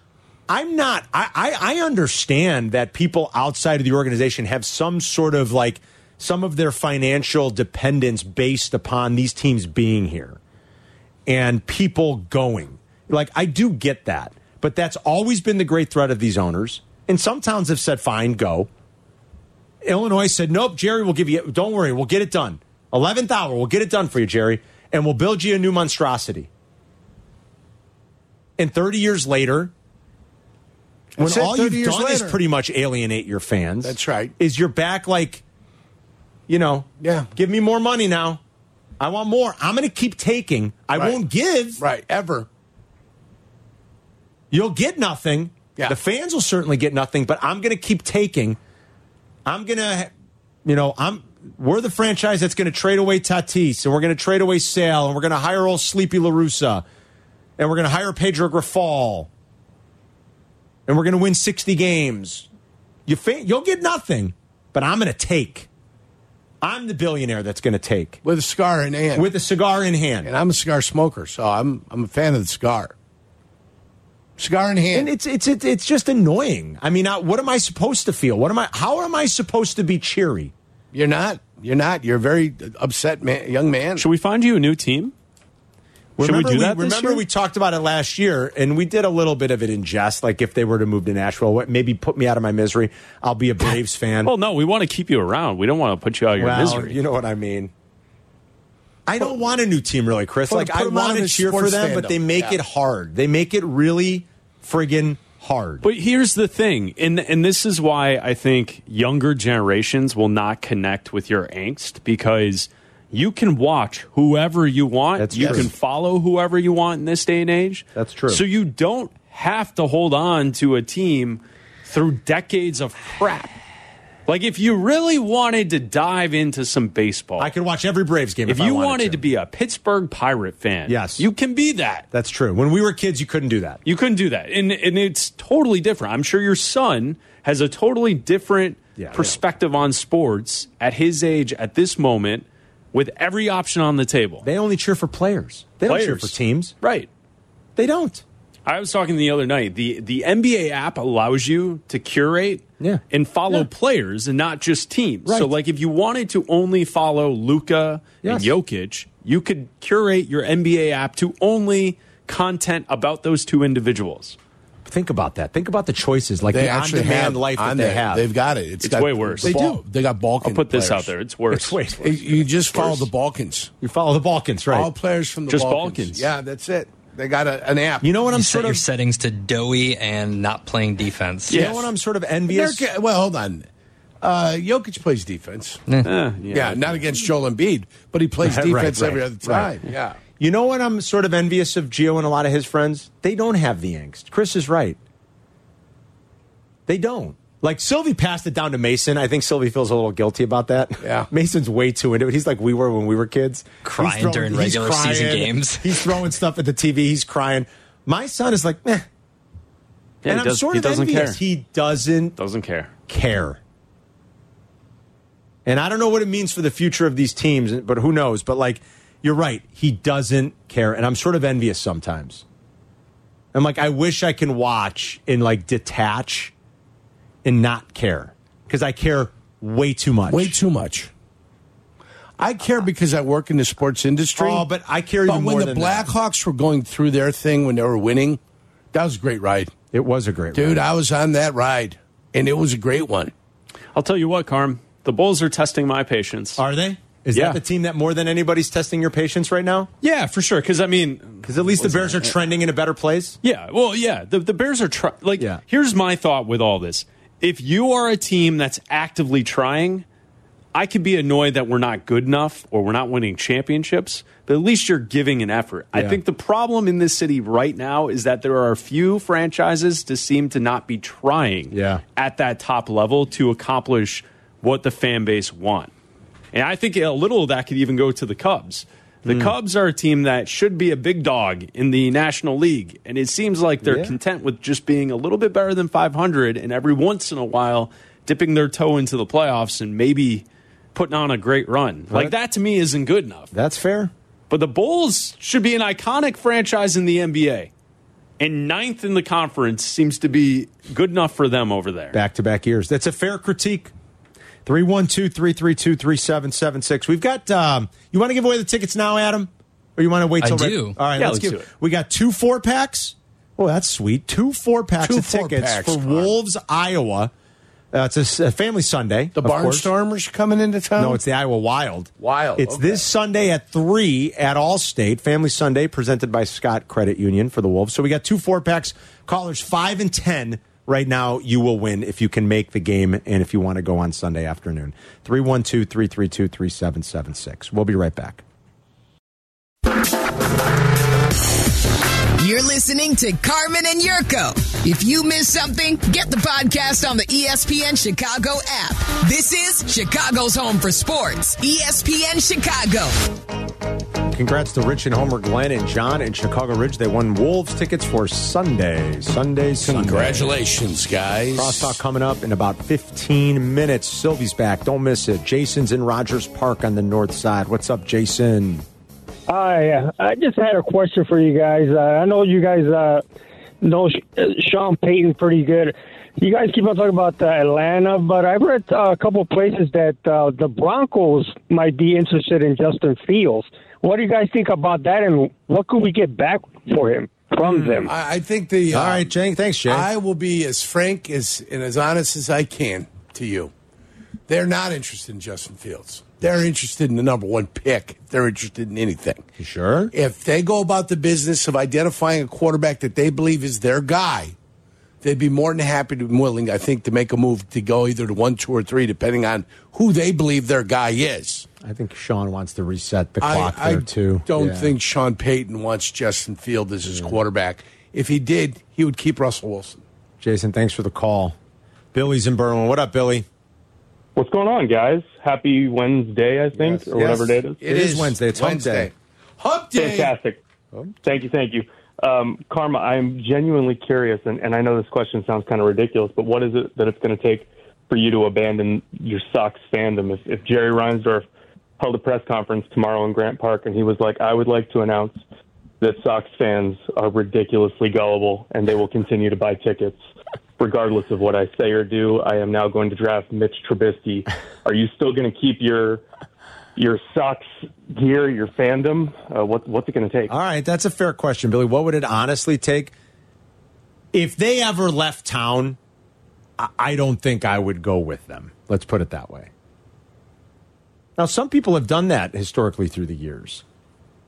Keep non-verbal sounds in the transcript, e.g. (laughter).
I'm not. I, I I understand that people outside of the organization have some sort of like some of their financial dependence based upon these teams being here and people going. Like, I do get that, but that's always been the great threat of these owners. And some towns have said, fine, go. Illinois said, nope, Jerry, we'll give you, don't worry, we'll get it done. 11th hour, we'll get it done for you, Jerry, and we'll build you a new monstrosity. And 30 years later, when That's it, all 30 you've years done is later. pretty much alienate your fans. That's right. Is you're back like, you know, Yeah. give me more money now. I want more. I'm going to keep taking. I Right. won't give. Right. Ever. You'll get nothing. Yeah. The fans will certainly get nothing, but I'm going to keep taking. I'm going to, you know, I'm. We're the franchise that's going to trade away Tatis, and we're going to trade away Sale, and we're going to hire old Sleepy Larusa, and we're going to hire Pedro Grafal, and we're going to win sixty games. You fa- you'll get nothing, but I'm going to take. I'm the billionaire that's going to take With a cigar in hand. with a cigar in hand. and I'm a cigar smoker, so I'm I'm a fan of the cigar. Cigar in hand. and it's it's it's it's just annoying. I mean, I, what am I supposed to feel? What am I? How am I supposed to be cheery? you're not. You're not. You're a very upset man, young man. Should we find you a new team? Should we remember do that this remember year? we talked about it last year, and we did a little bit of it in jest. Like if they were to move to Nashville, what maybe put me out of my misery? I'll be a Braves (laughs) fan. Well, no, we want to keep you around. We don't want to put you out of Oh, your well, misery. you know what I mean. I don't want a new team, really, Chris. Well, like put I 'em on want in to a cheer for sports them, fandom. but they make Yeah. it hard. They make it really friggin' hard. But here's the thing, and and this is why I think younger generations will not connect with your angst because you can watch whoever you want, That's you true. can follow whoever you want in this day and age. That's true. So you don't have to hold on to a team through decades of crap. Like if you really wanted to dive into some baseball, I could watch every Braves game if, if you I wanted, wanted to. be a Pittsburgh Pirate fan, Yes. you can be that. That's true. When we were kids, you couldn't do that. You couldn't do that. And and it's totally different. I'm sure your son has a totally different Yeah. perspective on sports at his age at this moment with every option on the table. They only cheer for players. They don't cheer Players. for teams. Right. They don't. I was talking the other night. The the NBA app allows you to curate Yeah. and follow Yeah. players and not just teams. So Right. like if you wanted to only follow Luca Yes. and Jokic, you could curate your NBA app to only content about those two individuals. Think about that. Think about the choices, like the on-demand life that on they there. have. They've got it. It's, It's got way worse. They They do. They got Balkans. I'll put this out there. It's worse. It's way worse. You just follow the Balkans. You follow the Balkans, right? All players from the Just Balkans. Balkans. Yeah, that's it. They got a, an app. you know what You I'm set sort your of. settings to doughy and not playing defense. You Yes. know what I'm sort of They're envious. ca- well, hold on. Uh, Jokic plays defense. Eh, Yeah, not against Joel Embiid, but he (laughs) plays Right, defense right, every other time. right. Yeah. You know what I'm sort of envious of Gio and a lot of his friends? They don't have the angst. Chris is right. They don't. Like Sylvie passed it down to Mason. I think Sylvie feels a little guilty about that. Yeah. (laughs) Mason's way too into it. He's like we were when we were kids. He's Crying during he's regular season games. He's throwing stuff at the TV. He's crying. My son is like, meh. Yeah, and he, I'm does, sort he of doesn't envious. care. He doesn't doesn't care. care. And I don't know what it means for the future of these teams, but who knows? But like, you're right. He doesn't care. And I'm sort of envious sometimes. I'm like, I wish I can watch and like detach and not care because I care way too much. Way too much. I care because I work in the sports industry. Oh, but I care But even when more the than that. Blackhawks were going through their thing when they were winning, that was a great ride. It was a great Dude, run. I was on that ride, and it was a great one. I'll tell you what, Carm. The Bulls are testing my patience. Are they? Is Yeah. that the team that more than anybody's testing your patience right now? yeah, for sure. Because I mean, Because at least the Bears are trending in a better place. yeah. Well, yeah. The the Bears are try- like. Yeah. Here's my thought with all this. If you are a team that's actively trying, I could be annoyed that we're not good enough or we're not winning championships, but at least you're giving an effort. I Yeah. think the problem in this city right now is that there are a few franchises to seem to not be trying Yeah. at that top level to accomplish what the fan base want. And I think a little of that could even go to the Cubs. The Hmm. Cubs are a team that should be a big dog in the National League, and it seems like they're Yeah. content with just being a little bit better than 500 and every once in a while dipping their toe into the playoffs and maybe putting on a great run. Like that to me isn't good enough. That's fair. But the Bulls should be an iconic franchise in the NBA. And ninth in the conference seems to be good enough for them over there. back to back years. That's a fair critique. 312 332 3776. We've got, um, you want to give away the tickets now, Adam? Or you want to wait I till do. All right, Yeah, let's, let's give do it. We got two four packs. Oh, that's sweet. Two four packs Two of four tickets packs, for Carm. Wolves, Iowa. Uh, it's a s- a, family Sunday. The of course. Barnstormers coming into town? No, it's the Iowa Wild. Wild, It's okay. this Sunday at 3 at Allstate. Family Sunday presented by Scott Credit Union for the Wolves. So we got two four packs. Callers 5 and 10 right now. You will win if you can make the game and if you want to go on Sunday afternoon. 312 332 3776. We'll be right back. You're listening to Carmen and Yurko. If you miss something, get the podcast on the E ESPN Chicago app. This is Chicago's home for sports. E ESPN Chicago. Congrats to Rich and Homer, Glenn and John in Chicago Ridge. They won Wolves tickets for Sunday. Sunday, Sunday. Congratulations, guys. Crosstalk coming up in about 15 minutes. Sylvie's back. Don't miss it. Jason's in Rogers Park on the north side. What's up, Jason? Hi, uh, I just had a question for you guys. Uh, I know you guys uh, know Sh- uh, Sean Payton pretty good. You guys keep on talking about uh, Atlanta, but I've read uh, a couple places that uh, the Broncos might be interested in Justin Fields. What do you guys think about that, and what could we get back for him Hmm. from them? I, I think the. uh, All right, Jane. Thanks, Jane. I will be as frank as and as honest as I can to you. They're not interested in Justin Fields. They're interested in the number one pick. They're interested in anything. You sure? If they go about the business of identifying a quarterback that they believe is their guy, they'd be more than happy to and willing, I think, to make a move to go either to one, two, or three, depending on who they believe their guy is. I think Sean wants to reset the clock I, there I too. don't Yeah. think Sean Payton wants Justin Field as his quarterback. If he did, he would keep Russell Wilson. Jason, thanks for the call. Billy's in Berlin. What up, Billy? What's going on, guys? Happy Wednesday, I think, or whatever day it is. It is Wednesday. It's hump day. Hump day. Fantastic. Thank you, thank you. Um, Karma, I'm genuinely curious, and, and I know this question sounds kind of ridiculous, but what is it that it's going to take for you to abandon your Sox fandom? If, if Jerry Reinsdorf held a press conference tomorrow in Grant Park and he was like, I would like to announce that Sox fans are ridiculously gullible and they will continue to buy tickets regardless of what I say or do. I am now going to draft Mitch Trubisky. Are you still going to keep your your Sox gear, your fandom? Uh, what, what's it going to take? All right, that's a fair question, Billy. What would it honestly take? If they ever left town, I- I don't think I would go with them. Let's put it that way. Now, some people have done that historically through the years.